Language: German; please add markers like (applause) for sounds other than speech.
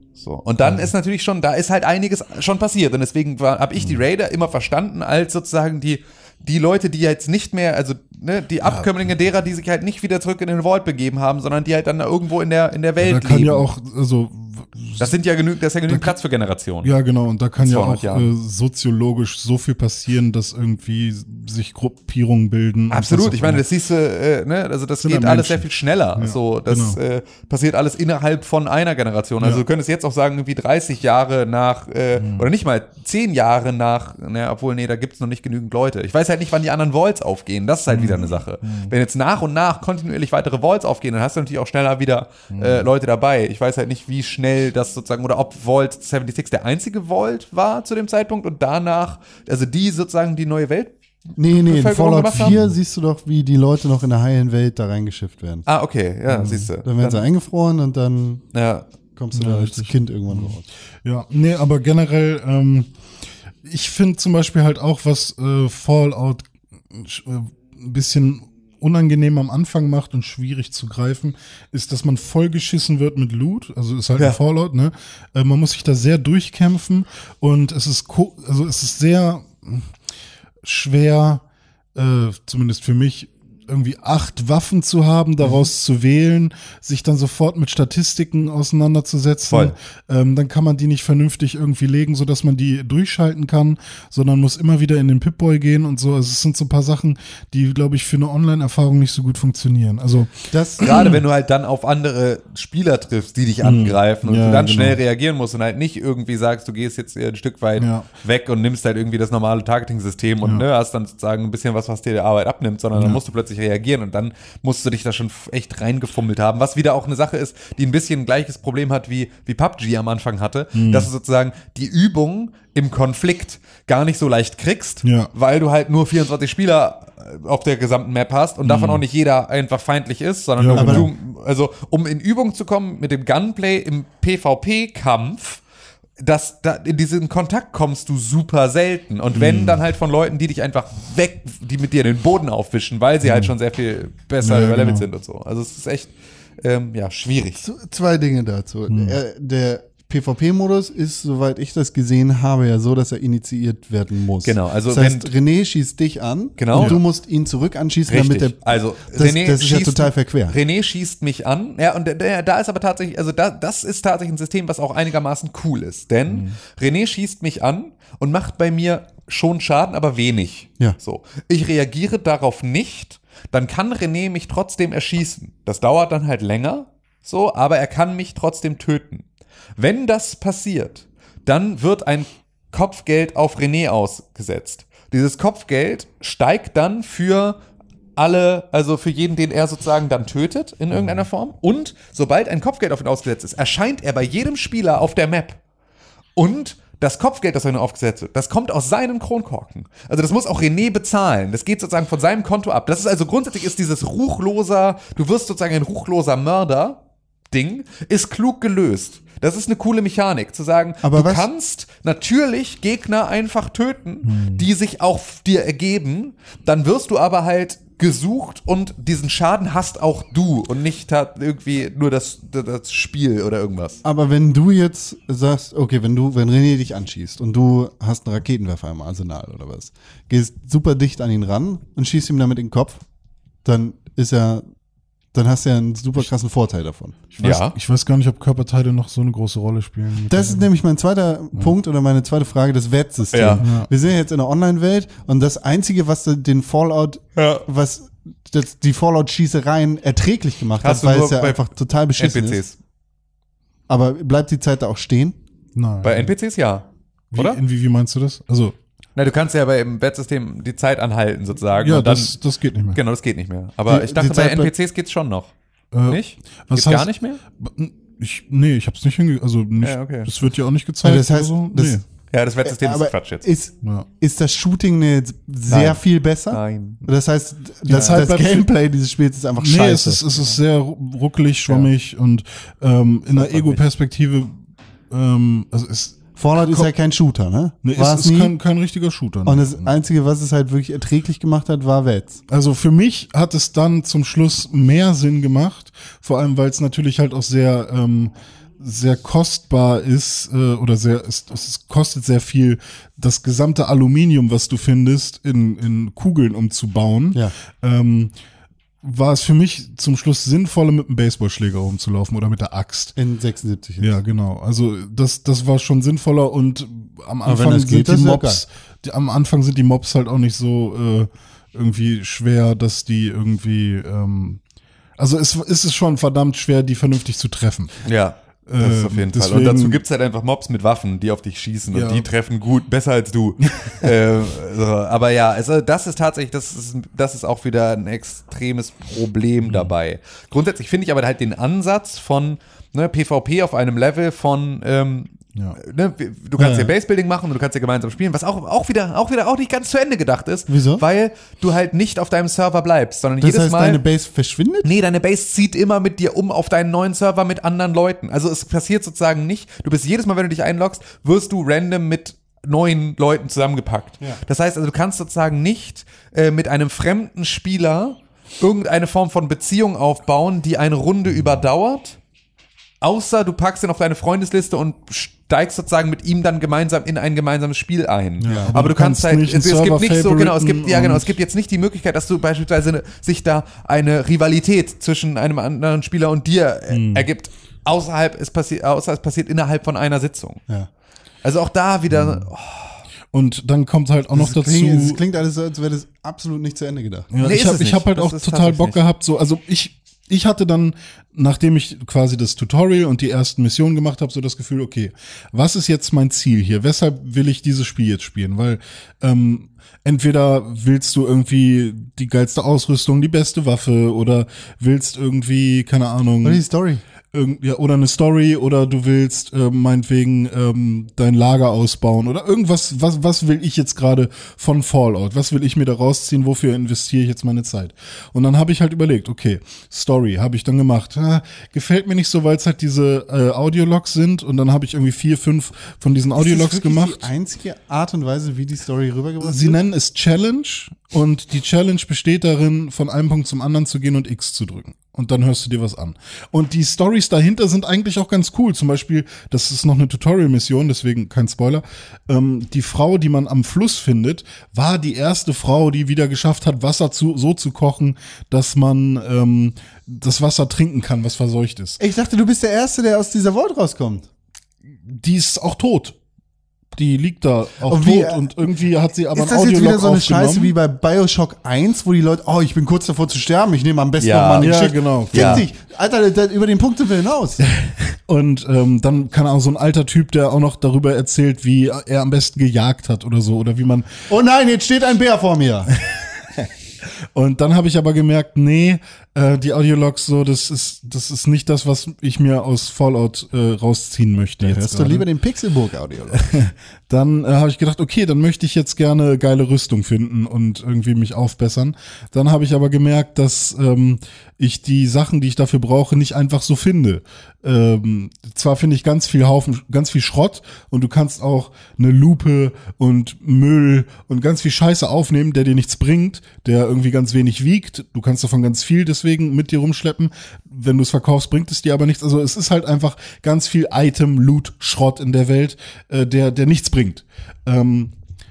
So. Und dann ist natürlich schon, da ist halt einiges schon passiert. Und deswegen habe ich die Raider immer verstanden als sozusagen die, die Leute, die jetzt nicht mehr, also ne, die Abkömmlinge derer, die sich halt nicht wieder zurück in den Vault begeben haben, sondern die halt dann irgendwo in der, in der Welt Da kann leben. ja auch, also das sind ja genügend, das ist ja genügend Platz für Generationen. Ja, genau. Und da kann ja 200 auch äh, soziologisch so viel passieren, dass irgendwie sich Gruppierungen bilden. Absolut, ich meine, das siehst du, äh, ne, also das geht ja alles sehr viel schneller. Ja, so, das genau. äh, passiert alles innerhalb von einer Generation. Also Ja. du könntest jetzt auch sagen, irgendwie 30 Jahre nach, äh, Mhm. oder nicht mal 10 Jahre nach, ne, obwohl, nee, da gibt's noch nicht genügend Leute. Ich weiß halt nicht, wann die anderen Vaults aufgehen. Das ist halt Mhm. wieder eine Sache. Wenn jetzt nach und nach kontinuierlich weitere Vaults aufgehen, dann hast du natürlich auch schneller wieder Mhm. äh, Leute dabei. Ich weiß halt nicht, wie schnell das sozusagen, oder ob Vault 76 der einzige Vault war zu dem Zeitpunkt und danach, also die sozusagen die neue Welt Nee, nee, in Fallout gemacht 4 haben? siehst du doch, wie die Leute noch in der heilen Welt da reingeschifft werden. Ah, okay, ja, siehst du. Dann werden sie eingefroren und dann ja, kommst du Ja, da als richtig. Kind irgendwann raus. Ja, nee, aber generell, ähm, ich finde zum Beispiel halt auch, was äh, Fallout äh, ein bisschen unangenehm am Anfang macht und schwierig zu greifen, ist, dass man vollgeschissen wird mit Loot. Also ist halt Ja. ein Fallout, ne? Äh, man muss sich da sehr durchkämpfen und es ist, also es ist sehr schwer, äh, zumindest für mich, irgendwie acht Waffen zu haben, daraus zu wählen, sich dann sofort mit Statistiken auseinanderzusetzen. Ähm, dann kann man die nicht vernünftig irgendwie legen, so dass man die durchschalten kann, sondern muss immer wieder in den Pip-Boy gehen und so. Also es sind so ein paar Sachen, die, glaube ich, für eine Online-Erfahrung nicht so gut funktionieren. Also Das, (clears throat) Gerade wenn du halt dann auf andere Spieler triffst, die dich angreifen und Ja, du dann genau. schnell reagieren musst und halt nicht irgendwie sagst, du gehst jetzt ein Stück weit Ja. weg und nimmst halt irgendwie das normale Targeting-System und Ja. ne, hast dann sozusagen ein bisschen was, was dir die Arbeit abnimmt, sondern dann musst du plötzlich reagieren und dann musst du dich da schon echt reingefummelt haben, was wieder auch eine Sache ist, die ein bisschen ein gleiches Problem hat wie, wie PUBG am Anfang hatte, Mhm. dass du sozusagen die Übung im Konflikt gar nicht so leicht kriegst, Ja. weil du halt nur 24 Spieler äh, auf der gesamten Map hast und davon auch nicht jeder einfach feindlich ist, sondern. Ja, nur du, also um in Übung zu kommen mit dem Gunplay im PvP-Kampf, das, da, in diesen Kontakt kommst du super selten. Und Mhm. wenn, dann halt von Leuten, die dich einfach weg, die mit dir den Boden aufwischen, weil sie halt schon sehr viel besser Mhm. Ja, überlevelt genau. sind und so. Also es ist echt, ähm, ja, schwierig. Z- Zwei Dinge dazu. Hm. Äh, der PvP-Modus ist, soweit ich das gesehen habe, ja so, dass er initiiert werden muss. Genau, also das heißt, wenn- René schießt dich an Genau. und du musst ihn zurück anschießen, Richtig. damit er. also das, René das ist ja schießt- total verquer. René schießt mich an. Ja, und der, da ist aber tatsächlich, also da, das ist tatsächlich ein System, was auch einigermaßen cool ist. Denn Mhm. René schießt mich an und macht bei mir schon Schaden, aber wenig. Ja. So. Ich reagiere darauf nicht, dann kann René mich trotzdem erschießen. Das dauert dann halt länger, so, aber er kann mich trotzdem töten. Wenn das passiert, dann wird ein Kopfgeld auf René ausgesetzt. Dieses Kopfgeld steigt dann für alle, also für jeden, den er sozusagen dann tötet in irgendeiner Form. Und sobald ein Kopfgeld auf ihn ausgesetzt ist, erscheint er bei jedem Spieler auf der Map. Und das Kopfgeld, das er nur aufgesetzt wird, das kommt aus seinem Kronkorken. Also das muss auch René bezahlen. Das geht sozusagen von seinem Konto ab. Das ist also grundsätzlich ist dieses ruchloser, du wirst sozusagen ein ruchloser Mörder Ding, ist klug gelöst. Das ist eine coole Mechanik, zu sagen, Aber du was- kannst natürlich Gegner einfach töten, die sich auch dir ergeben. Dann wirst du aber halt gesucht und diesen Schaden hast auch du und nicht irgendwie nur das, das Spiel oder irgendwas. Aber wenn du jetzt sagst, okay, wenn du, wenn René dich anschießt und du hast einen Raketenwerfer im Arsenal oder was, gehst super dicht an ihn ran und schießt ihm damit in den Kopf, dann ist er, dann hast du ja einen super krassen Vorteil davon. Ich weiß, Ja. ich weiß gar nicht, ob Körperteile noch so eine große Rolle spielen. Das ist nämlich mein zweiter Punkt oder meine zweite Frage, das Wertsystem. Ja. Ja. Wir sind ja jetzt in der Online-Welt und das Einzige, was den Fallout, Ja. was das, die Fallout-Schießereien erträglich gemacht Hast hat, du weil es ja einfach total beschissen ist. NPCs. Aber bleibt die Zeit da auch stehen? Nein. Bei NPCs ja. wie, Oder? in, wie, wie meinst du das? Also, Na, du kannst ja bei im Bettsystem die Zeit anhalten sozusagen. ja, und dann, das, das geht nicht mehr. genau, das geht nicht mehr. Aber Die- ich dachte, bei NPCs geht's schon noch. Äh, nicht? was Geht's gar heißt- nicht mehr? Ich, nee, ich hab's nicht hinge... Also nicht, Ja, okay. das wird ja auch nicht gezeigt. Also das heißt, so. das- nee. Ja, das Wettsystem Aber ist Quatsch jetzt. Ist, Ja. ist das Shooting eine sehr Nein. viel besser? Nein. Das heißt, das, Zeit das Gameplay dieses Spiels ist einfach Nee, scheiße. es ist, es ist sehr ru- ruckelig, schwammig und ähm, in der Ego-Perspektive, ähm, also es, Fallout ist ja kein Shooter, ne? nee, War es ist nie? kein, kein richtiger Shooter. Und ne? das Einzige, was es halt wirklich erträglich gemacht hat, war Wets. Also für mich hat es dann zum Schluss mehr Sinn gemacht, vor allem weil es natürlich halt auch sehr ähm, sehr kostbar ist äh, oder sehr es, es kostet sehr viel das gesamte Aluminium, was du findest, in, in Kugeln umzubauen. Ja. Ähm, war es für mich zum Schluss sinnvoller, mit einem Baseballschläger rumzulaufen oder mit der Axt. In 76. jetzt. Ja, genau. Also das, das war schon sinnvoller und am Anfang geht, sind die Mobs, die, am Anfang sind die Mobs halt auch nicht so äh, irgendwie schwer, dass die irgendwie, ähm, also es ist es schon verdammt schwer, die vernünftig zu treffen. Ja. Das ist Ähm, auf jeden Fall. deswegen- Und dazu gibt's halt einfach Mobs mit Waffen, die auf dich schießen Ja. und die treffen gut, besser als du. (laughs) äh, so. Aber ja, also das ist tatsächlich, das ist, das ist auch wieder ein extremes Problem Mhm. dabei. Grundsätzlich finde ich aber halt den Ansatz von ne, PvP auf einem Level von ähm, Ja. Ne, du kannst Ja. ja Basebuilding machen und du kannst ja gemeinsam spielen, was auch, auch wieder, auch wieder auch nicht ganz zu Ende gedacht ist. Wieso? Weil du halt nicht auf deinem Server bleibst, sondern Das jedes heißt, Mal. deine Base verschwindet? Nee, deine Base zieht immer mit dir um auf deinen neuen Server mit anderen Leuten. Also es passiert sozusagen nicht. Du bist jedes Mal, wenn du dich einloggst, wirst du random mit neuen Leuten zusammengepackt. Ja. Das heißt also, du kannst sozusagen nicht äh, mit einem fremden Spieler irgendeine Form von Beziehung aufbauen, die eine Runde überdauert. Außer du packst ihn auf deine Freundesliste und steigst sozusagen mit ihm dann gemeinsam in ein gemeinsames Spiel ein. Ja, aber, du kannst, halt, nicht es, es gibt nicht so, genau, es gibt, ja genau, es gibt jetzt nicht die Möglichkeit, dass du beispielsweise eine, sich da eine Rivalität zwischen einem anderen Spieler und dir äh, Hm. ergibt, außerhalb es passiert, außer es passiert innerhalb von einer Sitzung. Ja. Also auch da wieder, oh, Und dann kommt halt auch noch Das dazu. klingt, das klingt alles so, als wäre das absolut nicht zu Ende gedacht. Ja, Nee, ich habe es nicht. hab halt Das auch total Bock tatsächlich gehabt. So, also ich, ich hatte dann, nachdem ich quasi das Tutorial und die ersten Missionen gemacht habe, so das Gefühl, okay, was ist jetzt mein Ziel hier? Weshalb will ich dieses Spiel jetzt spielen? Weil ähm, entweder willst du irgendwie die geilste Ausrüstung, die beste Waffe oder willst irgendwie, keine Ahnung. Oder die Story. Irgend, ja, oder eine Story oder du willst äh, meinetwegen ähm, dein Lager ausbauen oder irgendwas, was, was will ich jetzt gerade von Fallout? Was will ich mir da rausziehen? Wofür investiere ich jetzt meine Zeit? Und dann habe ich halt überlegt, okay, Story habe ich dann gemacht. Ah, gefällt mir nicht so, weil es halt diese äh, Audiologs sind und dann habe ich irgendwie vier, fünf von diesen Ist das Audiologs gemacht. Die einzige Art und Weise, wie die Story rübergebracht Sie wird? nennen es Challenge und die Challenge besteht darin, von einem Punkt zum anderen zu gehen und X zu drücken. Und dann hörst du dir was an. Und die Stories dahinter sind eigentlich auch ganz cool. Zum Beispiel, das ist noch eine Tutorial-Mission, deswegen kein Spoiler. Ähm, die Frau, die man am Fluss findet, war die erste Frau, die wieder geschafft hat, Wasser zu, so zu kochen, dass man ähm, das Wasser trinken kann, was verseucht ist. Ich dachte, du bist der Erste, der aus dieser Vault rauskommt. Die ist auch tot. Die liegt da auch Und wie, tot und irgendwie hat sie aber ist ein das jetzt Audiolog wieder so eine. Scheiße wie bei Bioshock 1, wo die Leute, oh, ich bin kurz davor zu sterben, ich nehme am besten Ja. noch mal eine Ja, Geschichte. genau. Ja. dich. Alter, da- über den Punkt sind wir hinaus. (laughs) Und ähm, dann kann auch so ein alter Typ, der auch noch darüber erzählt, wie er am besten gejagt hat oder so oder wie man oh nein, jetzt steht ein Bär vor mir. (laughs) Und dann habe ich aber gemerkt, nee, äh, die Audiologs so, das ist, das ist nicht das, was ich mir aus Fallout äh, rausziehen möchte. jetzt Hörst du lieber den Pixelburg-Audio. (laughs) Dann äh, habe ich gedacht, okay, dann möchte ich jetzt gerne geile Rüstung finden und irgendwie mich aufbessern. Dann habe ich aber gemerkt, dass ähm, ich die Sachen, die ich dafür brauche, nicht einfach so finde. Ähm, zwar finde ich ganz viel Haufen, ganz viel Schrott und du kannst auch eine Lupe und Müll und ganz viel Scheiße aufnehmen, der dir nichts bringt, der irgendwie ganz wenig wiegt. Du kannst davon ganz viel deswegen mit dir rumschleppen. Wenn du es verkaufst, bringt es dir aber nichts. Also es ist halt einfach ganz viel Item, Loot, Schrott in der Welt, äh, der, der nichts bringt. Ähm,